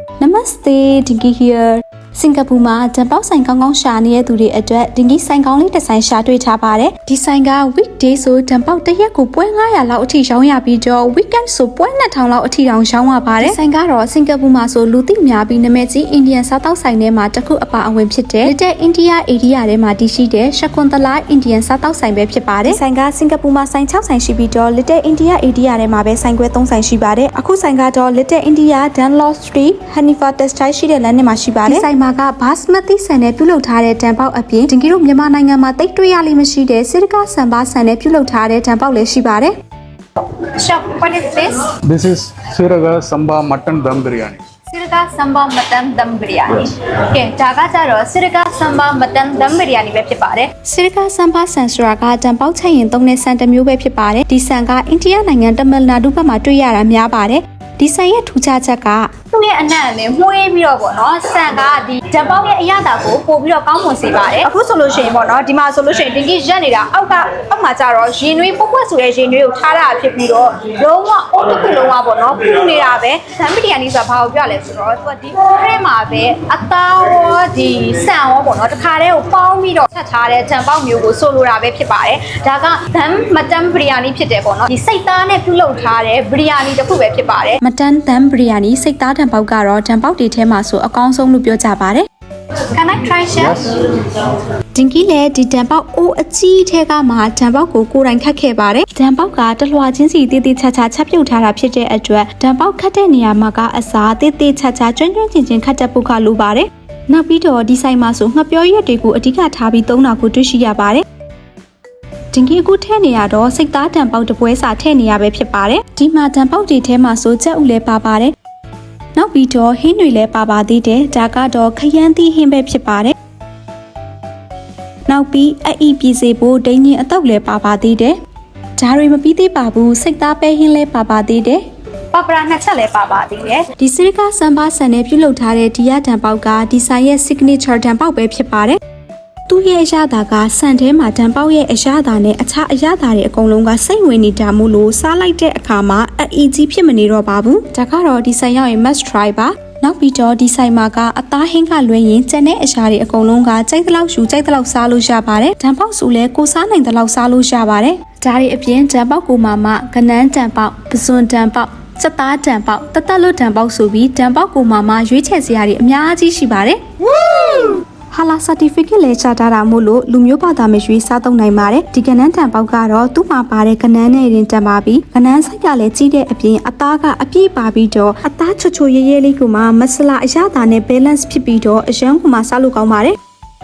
Namaste, Dinky here. စင်ကာပူမှာဂျပန်ဆိုင်ကောင်းကောင်းရှာနေတဲ့သူတွေအတွက်ဒင်ဂီဆိုင်ကောင်းလေးတစ်ဆိုင်ရှာတွေ့ထားပါတယ်ဒီဆိုင်က weekday ဆိုဂျပန်တစ်ရက်ကိုပွဲ900လောက်အထိရောင်းရပြီးတော့ weekend ဆိုပွဲ2000လောက်အထိတောင်ရောင်းရပါတယ်ဒီဆိုင်ကတော့စင်ကာပူမှာဆိုလူသိများပြီးနာမည်ကြီး Indian စားတောက်ဆိုင်ထဲမှာတစ်ခုအပါအဝင်ဖြစ်တဲ့ Little India area ထဲမှာတည်ရှိတဲ့ရှကွန်တလာ Indian စားတောက်ဆိုင်ပဲဖြစ်ပါတယ်ဆိုင်ကစင်ကာပူမှာဆိုင်6ဆိုင်ရှိပြီးတော့ Little India area ထဲမှာပဲဆိုင်ခွဲ3ဆိုင်ရှိပါတယ်အခုဆိုင်ကတော့ Little India Dunlop Street Hanifa Textile ရှိတဲ့လမ်းထဲမှာရှိပါတယ်ဒီဆိုင်မှာက basmati ဆန်နဲ့ပြုလုပ်ထားတဲ့တံပေါက်အပြင်တင်ကြီးတို့မြန်မာနိုင်ငံမှာတိတ်တွေ့ရလိမ့်မရှိတဲ့စစ်တကဆန်ပါဆန်နဲ့ပြုလုပ်ထားတဲ့တံပေါက်လည်းရှိပါတယ် Shop, what is this? This is Siraga Samba Mutton Dum Biryani. Sirga Samba Mutton Dum Biryani. Okay, ဒါကကြတော့ Sirga Samba Mutton Dum Biryani ပဲဖြစ်ပါတယ်စစ်တကဆန်ပါဆန်ဆိုတာကတံပေါက်ချက်ရင်သုံးတဲ့ဆန်တစ်မျိုးပဲဖြစ်ပါတယ်ဒီဆန်ကအိန္ဒိယနိုင်ငံတမန်နာဒုဘက်မှာတွေ့ရတာများပါတယ်ဒီဆန်ရဲ့ထူးခြားချက်က။ သူ့ရဲ့အနံ့နဲ့မှုေးပြီးတော့ပေါ့နော်ဆန်ကဒီဓာတ်ပေါင်းရဲ့အရသာကိုပို့ပြီးတော့ကောင်းမွန်စေပါတယ်။အခုဆိုလို့ရှိရင်ပေါ့နော်ဒီမှာဆိုလို့ရှိရင်ဒီကြီးရက်နေတာအောက်ကအောက်မှာကျတော့ရင်နွေးပုတ်ပွက်ဆိုတဲ့ရင်နွေးကိုထားတာဖြစ်ပြီးတော့လုံးဝအုတ်တစ်ခုလုံးဝပေါ့နော်ပူနေတာပဲ။ဆန်ပီတီယာနီဆိုတာဘာကိုပြောလဲဆိုတော့သူကဒီထဲမှာပဲအသားရောဒီဆန်ရောပေါ့နော်တခါတည်းကိုပေါင်းပြီးတော့ဆက်ထားတဲ့ဓာတ်ပေါင်းမျိုးကိုဆိုလိုတာပဲဖြစ်ပါတယ်။ဒါကဒမ်မတမ်ဘီရီယာနီဖြစ်တယ်ပေါ့နော်။ဒီစိတ်သားနဲ့ပြုလုပ်ထားတဲ့ဘီရီယာနီတစ်ခုပဲဖြစ်ပါတယ်။မတန်တန်ဘရီယာနီစိတ်သားတံပေါက်ကတော့တံပေါက်တွေထဲမှာဆိုအကောင်းဆုံးလို့ပြောကြပါတယ် Can I try chef? တင်ကြီးလည်းဒီတံပေါက်အိုးအကြီးထဲကမှတံပေါက်ကိုကိုယ်တိုင်ခတ်ခဲ့ပါတယ်တံပေါက်ကတလွှာချင်းစီတေးသေးချာချာချက်ပြုတ်ထားတာဖြစ်တဲ့အတွက်တံပေါက်ခတ်တဲ့နေရာမှာကအစားတေးသေးချာချာကျွန်းကျွန်းချင်းချင်းခတ်တတ်ဖို့ကလိုပါတယ်နောက်ပြီးတော့ဒီဆိုင်မှာဆိုငှက်ပြောရက်တွေကိုအဓိကထားပြီးသုံးတာကိုတွေ့ရှိရပါတယ်တင်ကြီးအခုထဲနေရတော့စိတ်သားတံပေါက်တပွဲစာထဲနေရပဲဖြစ်ပါတယ်ဒီမှာတံပေါက်တွေထဲမှာဆိုကြက်ဥလည်းပါပါတယ် နောက်ပြီးတော့ဟင်းတွေလည်းပါပါသေးတယ်ဒါကတော့ခရမ်းသီးဟင်းပဲဖြစ်ပါတယ်နောက်ပြီးအအီပြည်စေဖို့ဒိန်းချင်းအတော့လည်းပါပါသေးတယ်။ဓာရီမပြီးသေးပါဘူးစိတ်သားပဲဟင်းလည်းပါပါသေးတယ်ပပရာနှစ်ချက်လည်းပါပါသေးတယ်။ဒီစရိကစံပါဆန်နဲ့ပြုလုပ်ထားတဲ့ဒီရတံပေါက်ကဒီဆိုင်ရဲ့ signature တံပေါက်ပဲဖြစ်ပါတယ်။ သူ့ရဲ့အရသာကဆန်ထဲမှာတံပေါက်ရဲ့အရသာနဲ့အခြားအရသာတွေအကုန်လုံးကစိတ်ဝင်နေတာမို့လို့စားလိုက်တဲ့အခါမှာအအီကြီးဖြစ်မနေတော့ပါဘူး။ဒါကတော့ဒီဆိုင်ရောက်ရင် must try ပါ။နောက်ပြီးတော့ဒီဆိုင်မှာကအသားဟင်းကလွှဲရင်ကျန်တဲ့အရာတွေအကုန်လုံးကကြိုက်တဲ့လောက်ယူကြိုက်တဲ့လောက်စားလို့ရပါတယ်။တံပေါက်ဆိုလဲကိုစားနိုင်တဲ့လောက်စားလို့ရပါတယ်။ဒါတွေအပြင်တံပေါက်ကိုမှမှကနန်းတံပေါက်ပစွန်တံပေါက်စက်သားတံပေါက်တသက်လွတ်တံပေါက်ဆိုပြီးတံပေါက်ကိုမှမှရွေးချယ်စရာတွေအများကြီးရှိပါတယ်။ ဟာလာ certificate လဲချထားတာမို့လို့လူမျိုးဘာသာမရွေးစားသုံးနိုင်ပါတယ်ဒီကနန်းတံပေါက်ကတော့သူ့မှာပါတဲ့ကနန်းနဲ့ရင်တံပါပြီးကနန်းဆိုင်ကလည်းကြီးတဲ့အပြင်အသားကအပြည့်ပါပြီးတော့အသားချွတ်ချွတ်ရဲရဲလေးကမှမဆလာအရသာနဲ့ balance ဖြစ်ပြီးတော့အရန်ကမှစားလို့ကောင်းပါတယ်